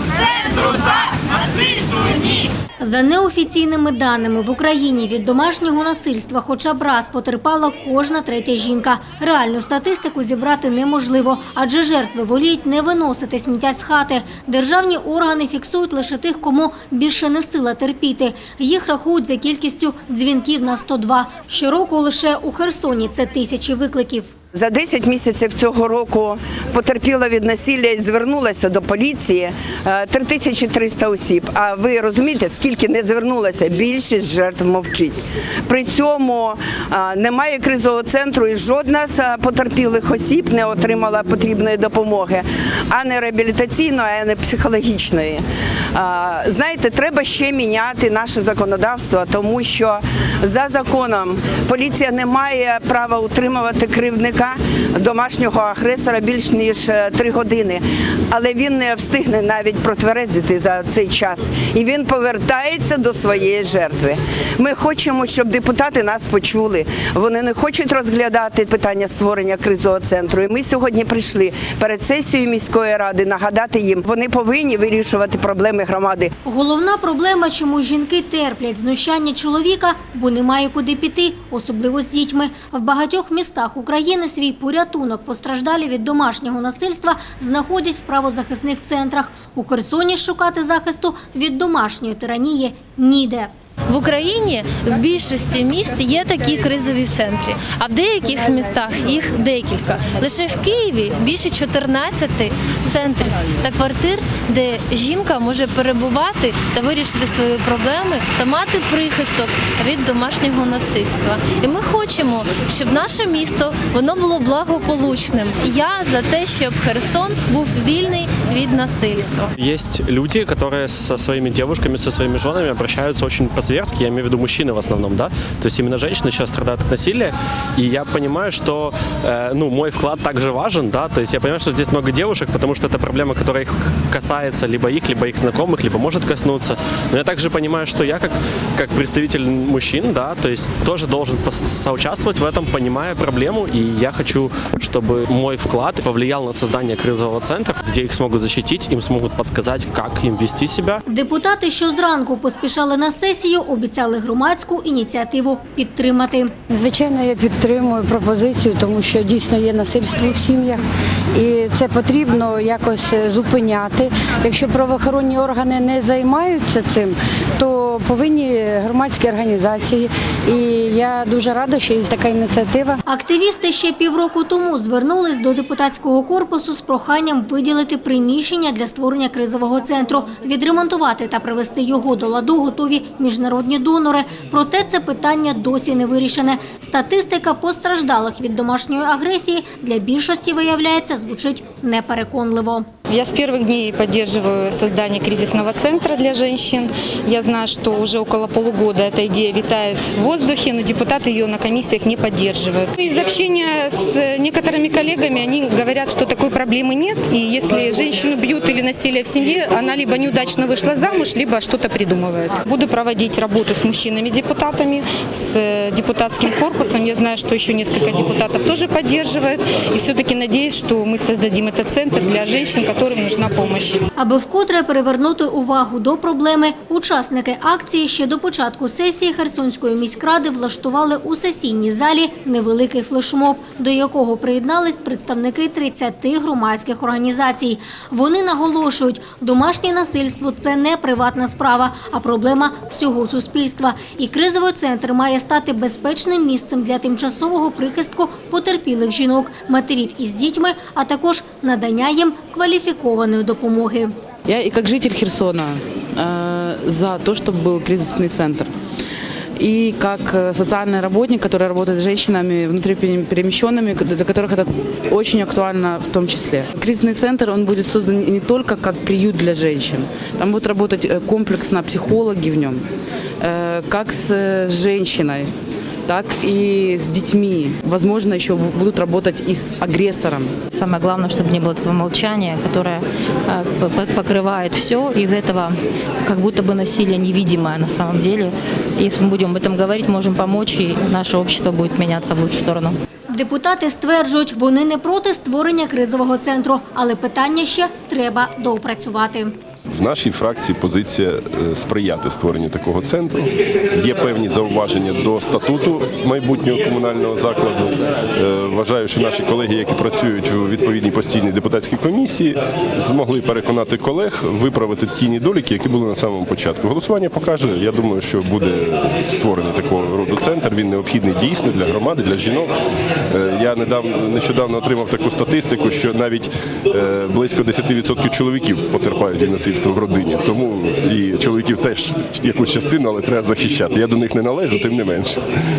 Центру ні. За неофіційними даними в Україні від домашнього насильства хоча б раз потерпала кожна третя жінка. Реальну статистику зібрати неможливо, адже жертви воліють не виносити сміття з хати. Державні органи фіксують лише тих, кому більше не сила терпіти. Їх рахують за кількістю дзвінків на 102. Щороку лише у Херсоні це тисячі викликів. За 10 місяців цього року потерпіла від насилля і звернулася до поліції е, 3300 осіб. А ви розумієте, скільки не звернулося? Більшість жертв мовчить. При цьому е, немає кризового центру і жодна з е, потерпілих осіб не отримала потрібної допомоги, а не реабілітаційної, а не психологічної. Е, Знаєте, треба ще міняти наше законодавство, тому що за законом поліція не має права утримувати кривдника домашнього агресора більш ніж е, три години, але він не встигне навіть протверезити за цей час, і він повертається до своєї жертви. Ми хочемо, щоб депутати нас почули. Вони не хочуть розглядати питання створення кризового центру. І ми сьогодні прийшли перед сесією міської ради нагадати їм, вони повинні вирішувати проблеми громади. Головна проблема, чому жінки терплять знущання чоловіка, бо немає куди піти, особливо з дітьми. В багатьох містах України свій порятунок постраждалі від домашнього насильства знаходять в правозахисних центрах. У Херсоні шукати захисту від домашньої тиранії ніде. В Україні в більшості міст є такі кризові центри, а в деяких містах їх декілька. Лише в Києві більше 14 центрів та квартир, де жінка може перебувати та вирішити свої проблеми та мати прихисток від домашнього насильства. І ми хочемо, щоб наше місто воно було благополучним. Я за те, щоб Херсон був вільний від насильства. Есть люди, которые со своими девушками, со своими женами обращаются очень по-зверски, я имею в виду мужчины в основном, да, то есть именно женщины сейчас страдают от насилия, и я понимаю, что, э, ну, мой вклад также важен, да, то есть я понимаю, что здесь много девушек, потому что это проблема, которая их касается либо их, либо их знакомых, либо может коснуться, но я также понимаю, что я как, как представитель мужчин, да, то есть тоже должен соучаствовать в этом, понимая проблему, и я хочу, чтобы мой вклад повлиял на создание кризового центра, где их смогут защитить, им смогут подсказать, как им вести себя. Депутати, що зранку поспішали на сесію, обіцяли громадську ініціативу підтримати. Звичайно, я підтримую пропозицію, тому що дійсно є насильство в сім'ях, і це потрібно якось е, зупиняти. Якщо правоохоронні органи не займаються цим, то повинні громадські організації. І я дуже рада, що є така ініціатива. Активісти ще півроку тому звернулись до депутатського корпусу з проханням виділити приміщення для створення кризового центру, відремонтувати та привести його до ладу готові міжнародні донори. Проте це питання досі не вирішене. Статистика постраждалих від домашньої агресії для більшості виявляється звучить непереконливо. Я с первых дней поддерживаю создание кризисного центра для женщин. Я знаю, что уже около полугода эта идея витает в воздухе, но депутаты ее на комиссиях не поддерживают. Из общения с некоторыми коллегами они говорят, что такой проблемы нет, и если женщину бьют или насилие в семье, она либо неудачно вышла замуж, либо что-то придумывает. Буду проводить работу с мужчинами-депутатами, с э, депутатским корпусом. Я знаю, что еще несколько депутатов тоже поддерживают. И все-таки надеюсь, что мы создадим этот центр для женщин, которым нужна помощь. Аби вкотре привернути увагу до проблеми, учасники акції ще до початку сесії Херсонської міськради влаштували у сесійній залі невеликий флешмоб, до якого приєднались представники 30 громадських організацій. Вони наголошують, домашнє насильство – це не приватна справа, а проблема всього суспільства. І кризовий центр має стати безпечним місцем для тимчасового прихистку потерпілих жінок, матерів із дітьми, а також надання їм квалифицированной допомоги. Я и как житель Херсона е, за то, чтобы был кризисный центр. И как е, социальный работник, который работает с женщинами внутриперемещенными, до которых это очень актуально в том числе. Кризисный центр он будет создан не только как приют для женщин. Там будут работать е, комплексно психологи в нем, как с женщиной, так и с детьми. Возможно, еще будут работать и с агрессором. Самое главное, чтобы не было этого молчания, которое покрывает все. Из этого как будто бы насилие невидимое на самом деле. Если мы будем об этом говорить, можем помочь, и наше общество будет меняться в лучшую сторону. Депутати стверджують, вони не проти створення кризового центру, але питання ще треба доопрацювати. В нашій фракції позиція е, сприяти створенню такого центру. Є певні зауваження до статуту майбутнього комунального закладу. Е, Вважаю, що наші колеги, які працюють у відповідній постійній депутатській комісії, змогли переконати колег виправити ті недоліки, які були на самому початку. Голосування покаже. Я думаю, що буде створений такого роду центр. Він необхідний дійсно для громади, для жінок. Е, Я нещодавно отримав таку статистику, що навіть близько 10% чоловіків потерпають від насильства в родині. Тому і чоловіків теж якусь частину, але треба захищати. Я до них не належу, тим не менше.